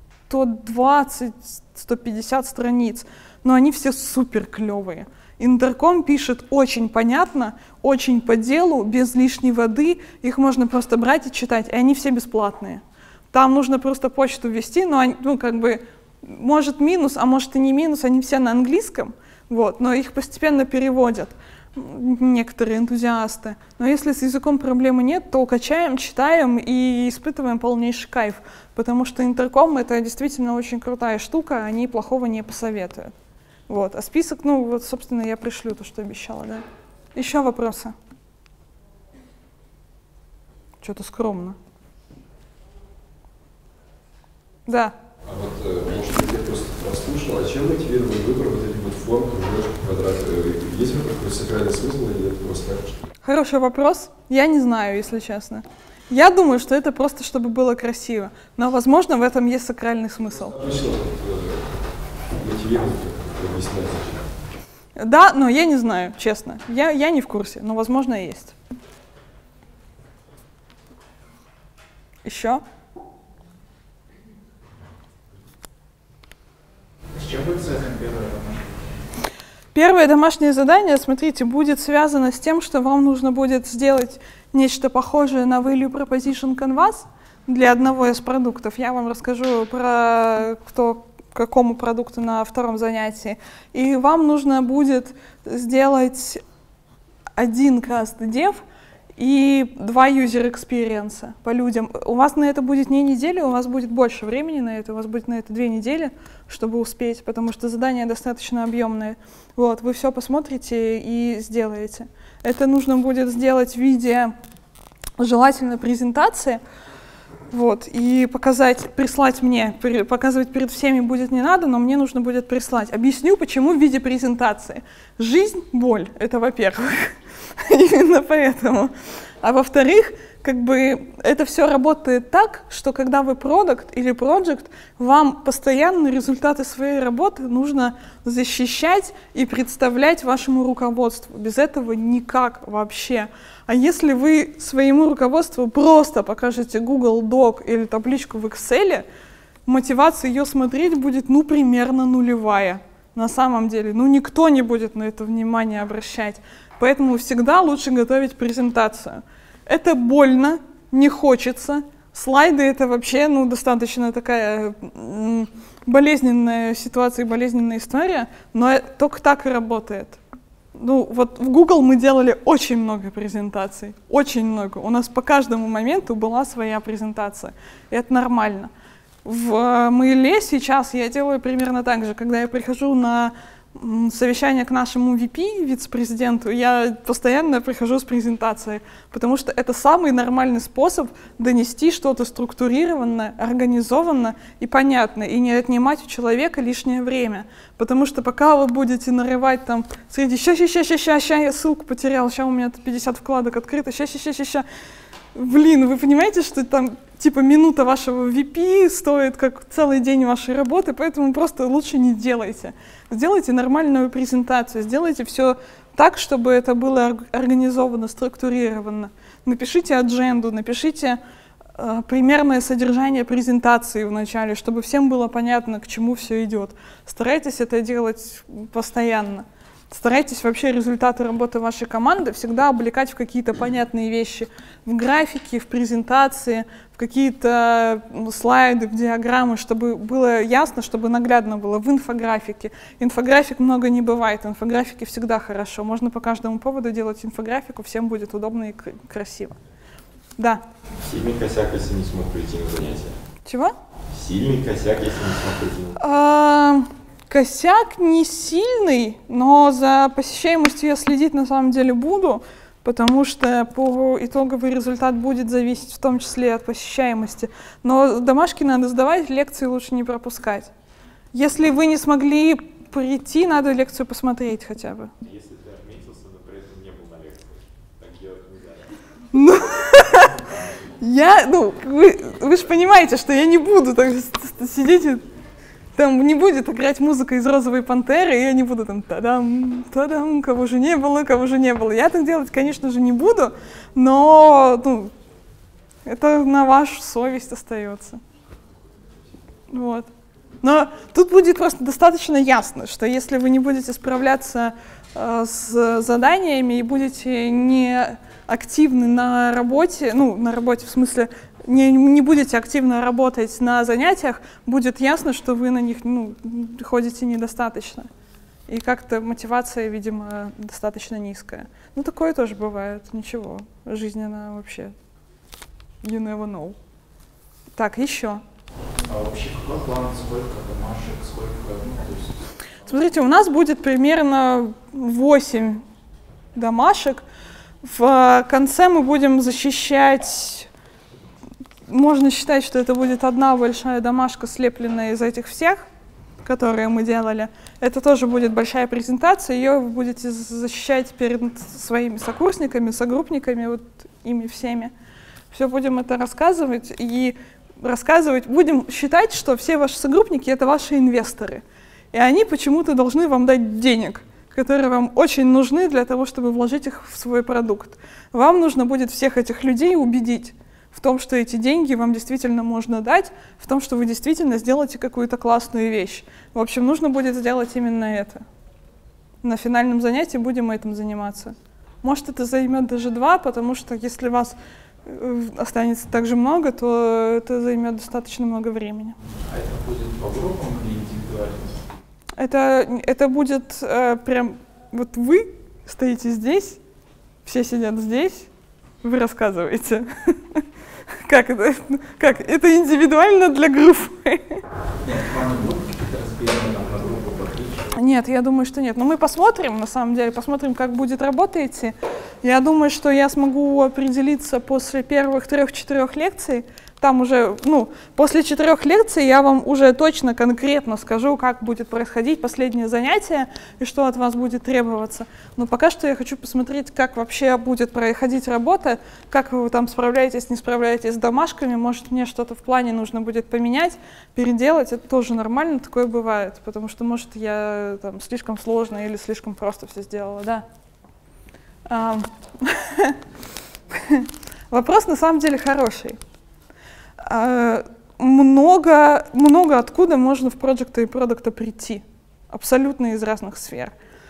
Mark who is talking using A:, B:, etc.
A: 120-150 страниц, но они все супер клевые. Интерком пишет очень понятно, очень по делу, без лишней воды. Их можно просто брать и читать, и они все бесплатные. Там нужно просто почту ввести, но они, ну, как бы может минус, а может и не минус, они все на английском, вот, но их постепенно переводят некоторые энтузиасты. Но если с языком проблемы нет, то качаем, читаем и испытываем полнейший кайф, потому что интерком — это действительно очень крутая штука, они плохого не посоветуют. Вот. А список, ну вот, собственно, я пришлю то, что обещала, да. Еще вопросы? Что-то скромно. Да.
B: А вот, э, может быть, я просто прослушал, а чем мотивирован выбор вот форм, кружочек, квадрат? Э, есть в сакральный смысл или это просто так? Что...
A: Хороший вопрос. Я не знаю, если честно. Я думаю, что это просто, чтобы было красиво. Но, возможно, в этом есть сакральный смысл.
B: Обычно вот, э, объяснять
A: Да, но я не знаю, честно. Я, я не в курсе, но, возможно, есть. Еще?
C: С чем будет первое домашнее?
A: Первое домашнее задание, смотрите, будет связано с тем, что вам нужно будет сделать нечто похожее на Value Proposition Canvas для одного из продуктов. Я вам расскажу про кто какому продукту на втором занятии. И вам нужно будет сделать один cast dev и два user experience по людям. У вас на это будет не неделя, у вас будет больше времени на это, у вас будет на это две недели, чтобы успеть, потому что задания достаточно объемные. Вот, вы все посмотрите и сделаете. Это нужно будет сделать в виде желательно презентации, вот, и показать, прислать мне, показывать перед всеми будет не надо, но мне нужно будет прислать. Объясню, почему в виде презентации. Жизнь — боль, это во-первых. Именно поэтому. А во-вторых, как бы это все работает так, что когда вы продукт или проект, вам постоянно результаты своей работы нужно защищать и представлять вашему руководству. Без этого никак вообще. А если вы своему руководству просто покажете Google Doc или табличку в Excel, мотивация ее смотреть будет ну примерно нулевая. На самом деле, ну никто не будет на это внимание обращать. Поэтому всегда лучше готовить презентацию. Это больно, не хочется. Слайды это вообще ну, достаточно такая болезненная ситуация, болезненная история, но только так и работает. Ну, вот в Google мы делали очень много презентаций, очень много. У нас по каждому моменту была своя презентация. И это нормально. В э, Mail сейчас я делаю примерно так же. Когда я прихожу на совещание к нашему VP, вице-президенту, я постоянно прихожу с презентацией, потому что это самый нормальный способ донести что-то структурированно, организованно и понятно, и не отнимать у человека лишнее время. Потому что пока вы будете нарывать там среди ща ща ща ща ща ща я ссылку потерял, сейчас у меня 50 вкладок открыто, ща ща ща ща ща Блин, вы понимаете, что там типа минута вашего VP стоит как целый день вашей работы, поэтому просто лучше не делайте. Сделайте нормальную презентацию, сделайте все так, чтобы это было организовано, структурировано. Напишите адженду, напишите э, примерное содержание презентации в начале, чтобы всем было понятно, к чему все идет. Старайтесь это делать постоянно. Старайтесь вообще результаты работы вашей команды всегда облекать в какие-то понятные вещи. В графике, в презентации, в какие-то слайды, в диаграммы, чтобы было ясно, чтобы наглядно было, в инфографике. Инфографик много не бывает, инфографики всегда хорошо. Можно по каждому поводу делать инфографику, всем будет удобно и красиво. Да.
D: Сильный косяк, если не смог прийти на занятие.
A: Чего?
D: Сильный косяк, если не смог прийти на
A: занятие. Косяк не сильный, но за посещаемостью я следить на самом деле буду, потому что по итоговый результат будет зависеть в том числе от посещаемости. Но домашки надо сдавать, лекции лучше не пропускать. Если вы не смогли прийти, надо лекцию посмотреть хотя бы.
D: Если ты отметился, но при этом не был на лекции, так делать нельзя.
A: Ну, я, ну, вы, вы же понимаете, что я не буду так сидеть и там не будет играть музыка из «Розовой пантеры», и я не буду там «тадам, тадам, кого же не было, кого же не было». Я так делать, конечно же, не буду, но ну, это на вашу совесть остается. Вот. Но тут будет просто достаточно ясно, что если вы не будете справляться э, с заданиями и будете не активны на работе, ну, на работе в смысле не, не будете активно работать на занятиях, будет ясно, что вы на них ну, ходите недостаточно. И как-то мотивация, видимо, достаточно низкая. Ну, такое тоже бывает. Ничего. Жизнь, она вообще... You never know. Так, еще.
C: А вообще какой план, сколько домашек, сколько, ну, то есть...
A: Смотрите, у нас будет примерно 8 домашек. В конце мы будем защищать можно считать, что это будет одна большая домашка, слепленная из этих всех, которые мы делали. Это тоже будет большая презентация, ее вы будете защищать перед своими сокурсниками, согруппниками, вот ими всеми. Все будем это рассказывать и рассказывать. Будем считать, что все ваши согруппники — это ваши инвесторы. И они почему-то должны вам дать денег, которые вам очень нужны для того, чтобы вложить их в свой продукт. Вам нужно будет всех этих людей убедить в том, что эти деньги вам действительно можно дать, в том, что вы действительно сделаете какую-то классную вещь. В общем, нужно будет сделать именно это. На финальном занятии будем этим заниматься. Может, это займет даже два, потому что если вас э, останется так же много, то это займет достаточно много времени.
C: А это будет по группам или индивидуально?
A: Это, это будет э, прям, вот вы стоите здесь, все сидят здесь, вы рассказываете. Как это? Как? Это индивидуально для группы.
C: Нет,
A: я думаю, что нет. Но мы посмотрим, на самом деле, посмотрим, как будет работа идти. Я думаю, что я смогу определиться после первых трех-четырех лекций. Там уже, ну, после четырех лекций я вам уже точно, конкретно скажу, как будет происходить последнее занятие и что от вас будет требоваться. Но пока что я хочу посмотреть, как вообще будет происходить работа, как вы там справляетесь, не справляетесь с домашками. Может, мне что-то в плане нужно будет поменять, переделать. Это тоже нормально, такое бывает. Потому что, может, я там слишком сложно или слишком просто все сделала, да. Вопрос на самом деле хороший. А, Много, много откуда можно в проекты и продукты прийти. Абсолютно из разных сфер.